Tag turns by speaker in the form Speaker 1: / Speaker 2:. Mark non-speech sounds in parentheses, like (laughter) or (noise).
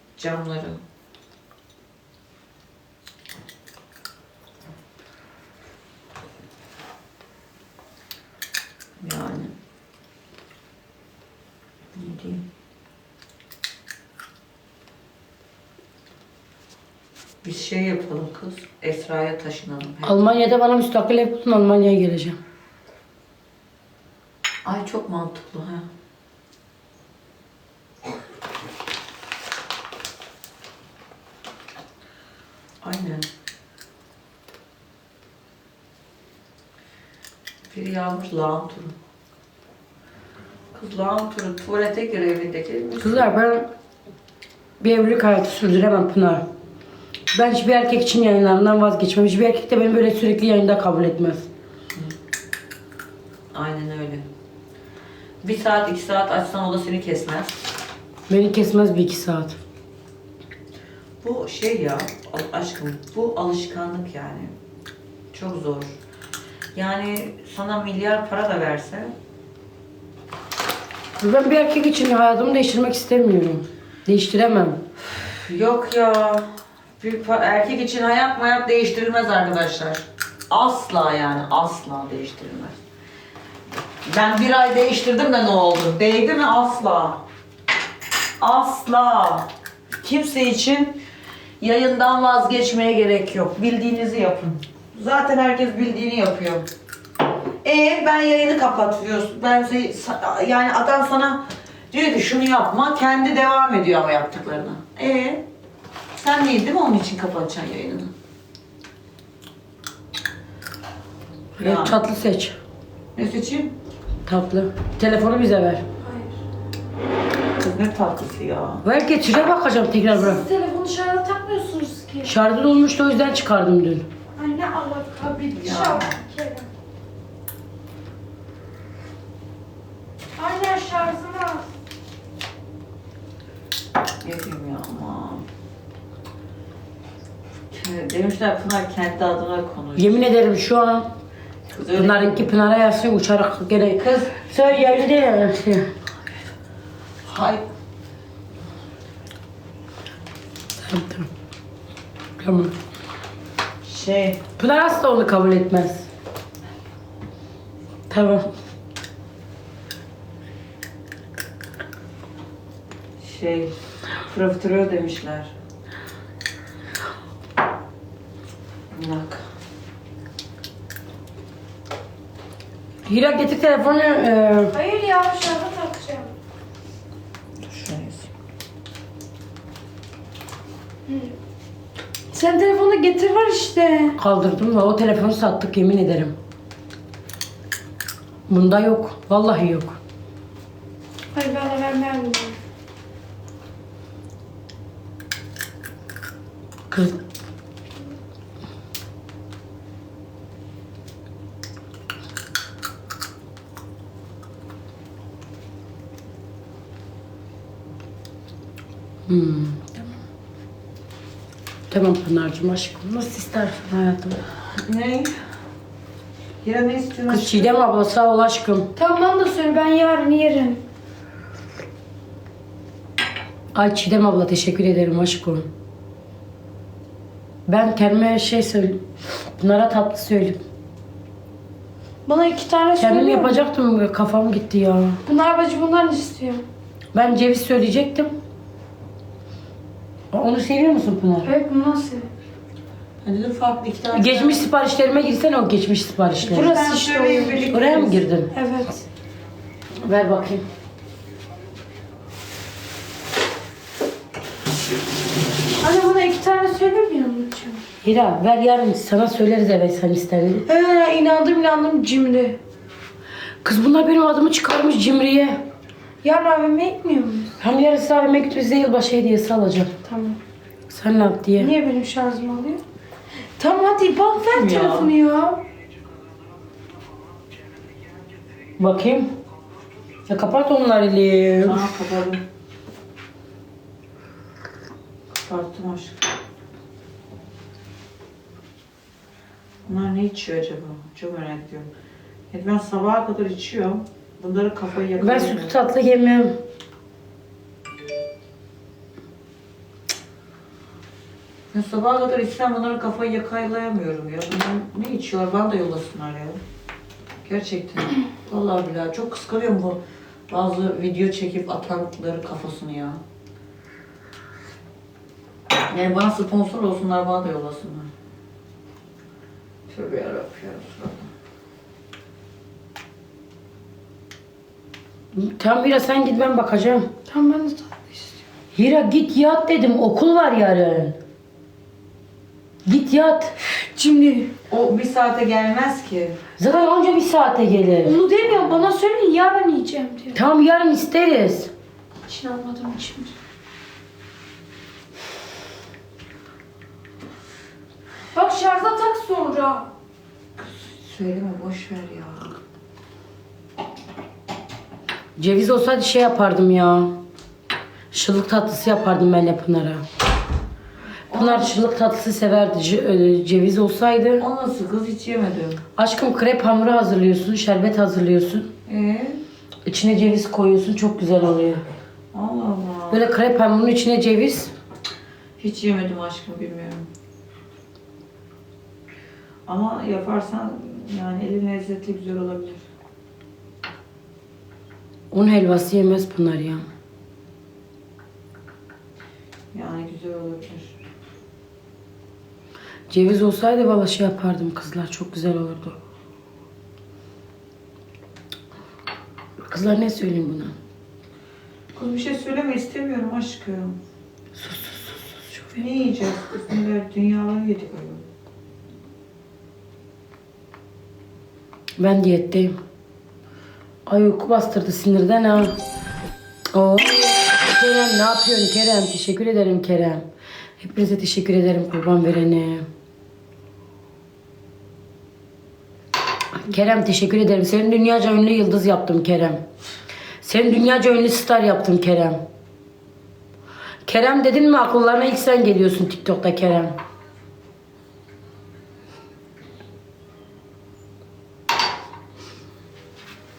Speaker 1: Camları. Yani. Ne diyeyim? Biz şey yapalım kız. Esra'ya taşınalım.
Speaker 2: Almanya'da bana müstakil ev bulun Almanya'ya geleceğim.
Speaker 1: Ay çok mantıklı ha. Aynen. Bir yağmur lağım turu. Kız lağım turu tuvalete gir evindeki.
Speaker 2: Kızlar ben bir evlilik hayatı sürdüremem Pınar. Ben hiçbir erkek için yayınlarından vazgeçmem. Hiçbir erkek de beni böyle sürekli yayında kabul etmez.
Speaker 1: Aynen öyle. Bir saat iki saat açsan o da seni kesmez.
Speaker 2: Beni kesmez bir iki saat.
Speaker 1: Bu şey ya aşkım bu alışkanlık yani. Çok zor. Yani sana milyar para da verse
Speaker 2: Ben bir erkek için hayatımı değiştirmek istemiyorum. Değiştiremem.
Speaker 1: Yok ya. Bir pa- erkek için hayat hayat değiştirilmez arkadaşlar. Asla yani asla değiştirilmez. Ben bir ay değiştirdim de ne oldu? Değdi mi? Asla. Asla. Kimse için yayından vazgeçmeye gerek yok. Bildiğinizi yapın. Zaten herkes bildiğini yapıyor. E ben yayını kapatıyorum. Ben se- yani adam sana diyor ki şunu yapma. Kendi devam ediyor ama yaptıklarına. E sen değil değil mi onun için kapatacaksın yayınını? Ya.
Speaker 2: Evet, tatlı seç.
Speaker 1: Ne seçeyim?
Speaker 2: Tatlı. Telefonu bize ver.
Speaker 1: Kız ne tatlısı ya.
Speaker 2: Ver geçire bakacağım tekrar bırak.
Speaker 3: Siz telefonu şarja takmıyorsunuz ki.
Speaker 2: Şarjı dolmuştu o yüzden çıkardım dün.
Speaker 3: Ay ne alaka bir
Speaker 1: Ya.
Speaker 3: şarj. Aynen şarjım az.
Speaker 1: Ne diyeyim ya aman. Demişler Pınar kendi adına konuş.
Speaker 2: Yemin ederim şu an
Speaker 1: Kız öyle-
Speaker 2: Pınar'ınki Pınar'a yazsın uçarak gene.
Speaker 1: Kız
Speaker 2: Sen yayında ya.
Speaker 1: Hay
Speaker 2: Tamam tamam. Tamam.
Speaker 1: şey
Speaker 2: Pınar asla onu kabul etmez. Tamam.
Speaker 1: şey profiterol demişler. Bak.
Speaker 2: Hira getir telefonu. E,
Speaker 3: Hayır Sen telefonu getir var işte.
Speaker 2: kaldırdım ve o telefonu sattık yemin ederim. Bunda yok. Vallahi yok.
Speaker 3: Hayır ben de vermem.
Speaker 2: Kız. Tamam Pınar'cığım aşkım. Nasıl istersin hayatım?
Speaker 1: Ne? Ya ne istiyorsun?
Speaker 2: Kız Çiğdem abla sağ ol aşkım.
Speaker 3: Tamam da söyle ben yarın yerim.
Speaker 2: Ay Çiğdem abla teşekkür ederim aşkım. Ben kendime şey söyleyeyim. Pınar'a tatlı söyleyeyim.
Speaker 3: Bana iki tane
Speaker 2: Kendim
Speaker 3: söylüyor.
Speaker 2: yapacaktım kafam gitti ya.
Speaker 3: Bunlar bacı bunlar ne istiyor?
Speaker 2: Ben ceviz söyleyecektim. Onu seviyor musun Pınar?
Speaker 3: Evet bu nasıl?
Speaker 1: Hadi de farklı iki tane.
Speaker 2: Geçmiş siparişlerime girsene o geçmiş siparişlere.
Speaker 3: Burası
Speaker 1: Ben
Speaker 3: işte
Speaker 1: birlikte
Speaker 2: Oraya mı girdin?
Speaker 3: Evet.
Speaker 2: Ver bakayım.
Speaker 3: Anne bana iki tane söyler mi anlatacağım?
Speaker 2: Hira ver yarın sana söyleriz eve sen istedin.
Speaker 3: He inandım inandım cimri.
Speaker 2: Kız bunlar benim adımı çıkarmış Cimri'ye.
Speaker 3: Yarın AVM'ye gitmiyor muyuz?
Speaker 2: Hem yarın size AVM'ye gidip bize yılbaşı hediyesi alacağım.
Speaker 3: Tamam.
Speaker 2: Sen ne yap diye.
Speaker 3: Niye benim şarjımı alıyor? Tamam hadi bak ver
Speaker 1: Ya.
Speaker 3: telefonu ya.
Speaker 2: Bakayım. Ya kapat onları Elif.
Speaker 1: Tamam kapadım. Kapattım aşkım. Bunlar ne içiyor acaba? Çok merak ediyorum. Evet ben sabaha kadar içiyorum. Bunları kafayı
Speaker 2: Ben
Speaker 1: yakalayamıyorum.
Speaker 2: sütlü tatlı yemem.
Speaker 1: Ya sabaha kadar içsem bunların kafayı yakaylayamıyorum ya. Bunlar ne içiyor? Bana da yollasınlar ya. Gerçekten. (clears throat) Vallahi billahi çok kıskanıyorum bu bazı video çekip atanları kafasını ya. Yani bana sponsor olsunlar, bana da yollasınlar. Tövbe yarabbim ya Resulallah.
Speaker 2: Tamam Hira sen git ben bakacağım.
Speaker 3: Tamam ben de tatlı istiyorum.
Speaker 2: Hira git yat dedim okul var yarın. Git yat.
Speaker 3: Şimdi
Speaker 1: O bir saate gelmez ki.
Speaker 2: Zaten anca bir saate gelir.
Speaker 3: onu demiyorum bana söyleyin yarın yiyeceğim diyor.
Speaker 2: Tamam yarın isteriz.
Speaker 3: İçin almadığım için. Bak şarja tak sonra.
Speaker 1: Söyleme boş ver ya.
Speaker 2: Ceviz olsaydı şey yapardım ya. Şıllık tatlısı yapardım ben Pınar'a. Pınar şıllık tatlısı severdi. Ce- e, ceviz olsaydı.
Speaker 1: O nasıl kız hiç yemedim.
Speaker 2: Aşkım krep hamuru hazırlıyorsun, şerbet hazırlıyorsun.
Speaker 1: Ee?
Speaker 2: İçine ceviz koyuyorsun, çok güzel oluyor.
Speaker 1: Allah Allah.
Speaker 2: Böyle krep hamurunun içine ceviz.
Speaker 1: Hiç yemedim aşkım bilmiyorum. Ama yaparsan yani elin lezzetli güzel olabilir.
Speaker 2: Un helvası yemez Pınar ya.
Speaker 1: Yani güzel olabilir.
Speaker 2: Ceviz olsaydı valla şey yapardım kızlar, çok güzel olurdu. Kızlar ne söyleyeyim buna?
Speaker 1: Kız bir şey söyleme istemiyorum aşkım.
Speaker 2: Sus sus sus sus. Şoför.
Speaker 1: Ne yiyeceğiz? Neler dünyaları yedik ayol.
Speaker 2: Ben diyetteyim. Ay uyku bastırdı sinirden ha. Oo. Kerem ne yapıyorsun Kerem? Teşekkür ederim Kerem. Hepinize teşekkür ederim kurban verene. Kerem teşekkür ederim. Senin dünyaca ünlü yıldız yaptım Kerem. Senin dünyaca ünlü star yaptım Kerem. Kerem dedin mi akıllarına ilk sen geliyorsun TikTok'ta Kerem.